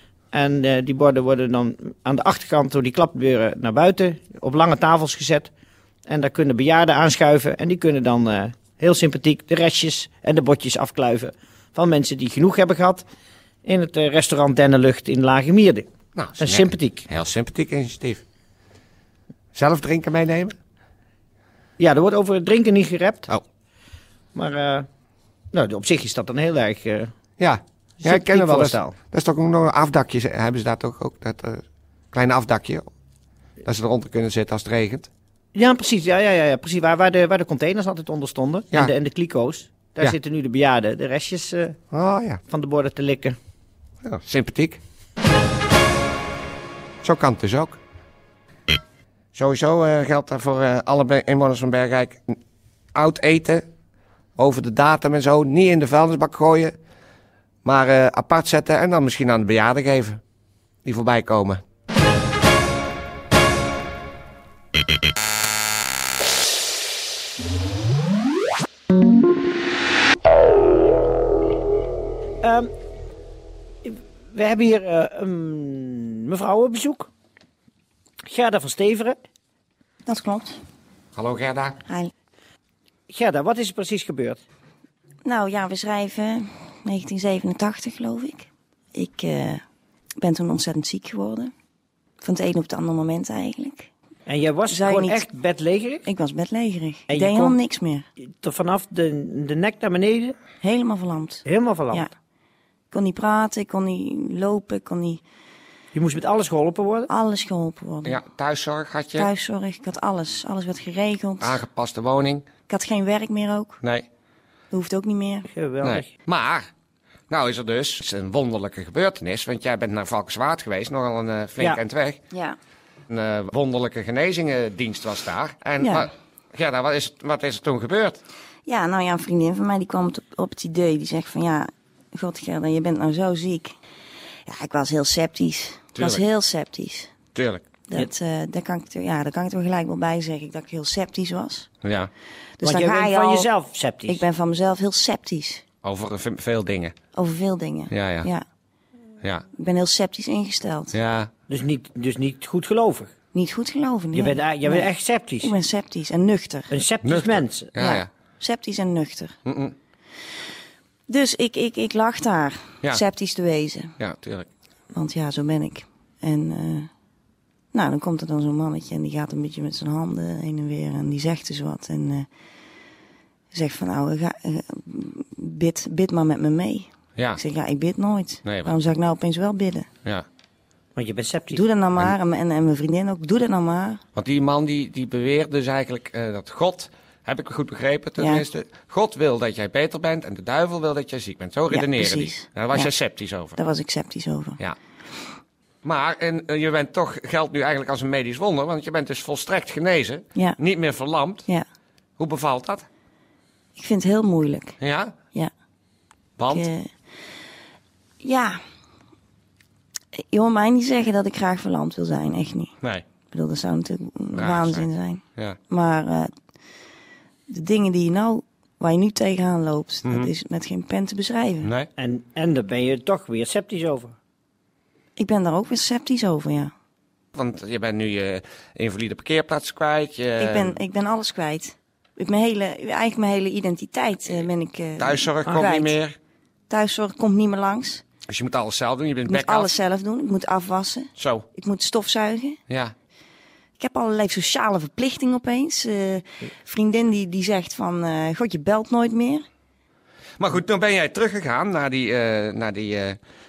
En eh, die borden worden dan aan de achterkant door die klapdeuren naar buiten op lange tafels gezet. En daar kunnen bejaarden aanschuiven en die kunnen dan eh, heel sympathiek de restjes en de botjes afkluiven van mensen die genoeg hebben gehad in het eh, restaurant Dennenlucht in Lage Mierde. Nou, Dat is sympathiek. Heel sympathiek initiatief. Zelf drinken meenemen? Ja, er wordt over het drinken niet gerept. Oh. Maar eh, nou, op zich is dat dan heel erg... eh, Ja, ja ik ken Sympathiek hem wel. Dat is, voorstel. dat is toch ook nog een afdakje, ze- hebben ze daar toch ook? Dat eh, kleine afdakje. Dat ze eronder kunnen zitten als het regent. Ja, precies. Ja, ja, ja, ja, precies. Waar, waar, de, waar de containers altijd onder stonden. Ja. En, de, en de kliko's. Daar Ja. zitten nu de bejaarden. De restjes eh, Oh ja, van de borden te likken. Ja, sympathiek. Zo kan het dus ook. Sowieso eh, geldt dat voor eh, alle be- inwoners van Bergrijk. Oud eten, over de datum en zo, niet in de vuilnisbak gooien. Maar eh, apart zetten en dan misschien aan de bejaarden geven. Die voorbij komen. Ehm, we hebben hier eh, een mevrouw op bezoek. Gerda van Steveren. Dat klopt. Hallo Gerda. Hij- Gerda, wat is er precies gebeurd? Nou ja, we schrijven 1987 geloof ik. Ik eh, ben toen ontzettend ziek geworden. Van het een op het andere moment eigenlijk. En jij was Zou je gewoon niet- echt bedlegerig? Ik was bedlegerig. En je Ik deed helemaal kon- niks meer. Tot Vanaf de, de nek naar beneden, Helemaal verlamd. helemaal verlamd. Ja. Ik kon niet praten, ik kon niet lopen, ik kon niet... Je moest met alles geholpen worden. Alles geholpen worden. Ja, thuiszorg had je. Thuiszorg, ik had alles. Alles werd geregeld. Aangepaste woning. Ik had geen werk meer ook. Nee. Dat hoeft ook niet meer. Geweldig. nee. Maar, nou is er dus het is een wonderlijke gebeurtenis. Want jij bent naar Valkenswaard geweest, nogal een eh, flink Ja. eind weg. Ja. Een eh, wonderlijke genezingendienst was daar. En Ja. wa- ja, nou, wat, is, wat is er toen gebeurd? Ja, nou ja, een vriendin van mij die kwam op, op het idee. Die zegt van ja, god Gerda, je bent nou zo ziek. Ja, ik was heel sceptisch. Ik was Tuurlijk. heel sceptisch. Tuurlijk. Dat, eh daar, kan ik, er- ja, daar kan ik er gelijk wel bij zeggen dat ik heel sceptisch was. Ja, Want Dus dan je ga bent je van al- jezelf sceptisch. Ik ben van mezelf heel sceptisch over eh, ve- veel dingen. over veel dingen. Ja, ja. Ja, ik ben heel sceptisch ingesteld. ja. Dus, niet, dus niet goed gelovig. Niet goed geloven. Je nee. bent, je Nee. bent echt sceptisch. Ik ben sceptisch en nuchter. Een sceptisch Nuchter. mens. Ja, ja. Sceptisch en nuchter. Dus ik, ik, ik lag daar, Ja. sceptisch te wezen. Ja, tuurlijk. Want ja, zo ben ik. En eh, nou, dan komt er dan zo'n mannetje en die gaat een beetje met zijn handen heen en weer en die zegt dus wat. En eh, zegt van nou, ga, eh, bid, bid maar met me mee. Ja, Ik zeg ja, ik bid nooit. Ah. Nee, maar- Waarom zou ik nou opeens wel bidden? ja. Want je bent sceptisch. Doe dat nou maar. En, en, en mijn vriendin ook, doe dat nou maar. Want die man die, die beweert dus eigenlijk eh, dat God, heb ik goed begrepen tenminste, God wil dat jij beter bent en de duivel wil dat jij ziek bent. Zo redeneren die. precies. Nou, Daar was Ja. jij sceptisch over. Daar was ik sceptisch over. Ja. Maar en, eh, je bent toch, geldt nu eigenlijk als een medisch wonder, want je bent dus volstrekt genezen, Ja. niet meer verlamd. ja. Hoe bevalt dat? Ik vind het heel moeilijk. Ja, Ja. want? Ik, eh, ja. Je hoort mij niet zeggen dat ik graag verlamd wil zijn. Echt niet. Nee. Ik bedoel, dat zou natuurlijk Ja, waanzin zeker. zijn. Ja. Maar eh, de dingen die je nou, waar je nu tegenaan loopt, dat is met geen pen te beschrijven. Nee. En, en daar ben je toch weer sceptisch over. Ik ben daar ook weer sceptisch over, ja. Want je bent nu je invalide parkeerplaats kwijt. Je ik, ben, ik ben alles kwijt. Ik mijn hele, eigenlijk mijn hele identiteit eh, ben ik eh, thuiszorg komt kwijt. niet meer. Thuiszorg komt niet meer langs. Dus je moet alles zelf doen. Je bent Ik moet back-up. alles zelf doen. Ik moet afwassen. Zo, Ik moet stofzuigen. ja. Ik heb allerlei sociale verplichtingen opeens. Eh, vriendin die, die zegt van, eh, god, je belt nooit meer. Maar goed, dan ben jij teruggegaan naar die, eh, naar die, eh,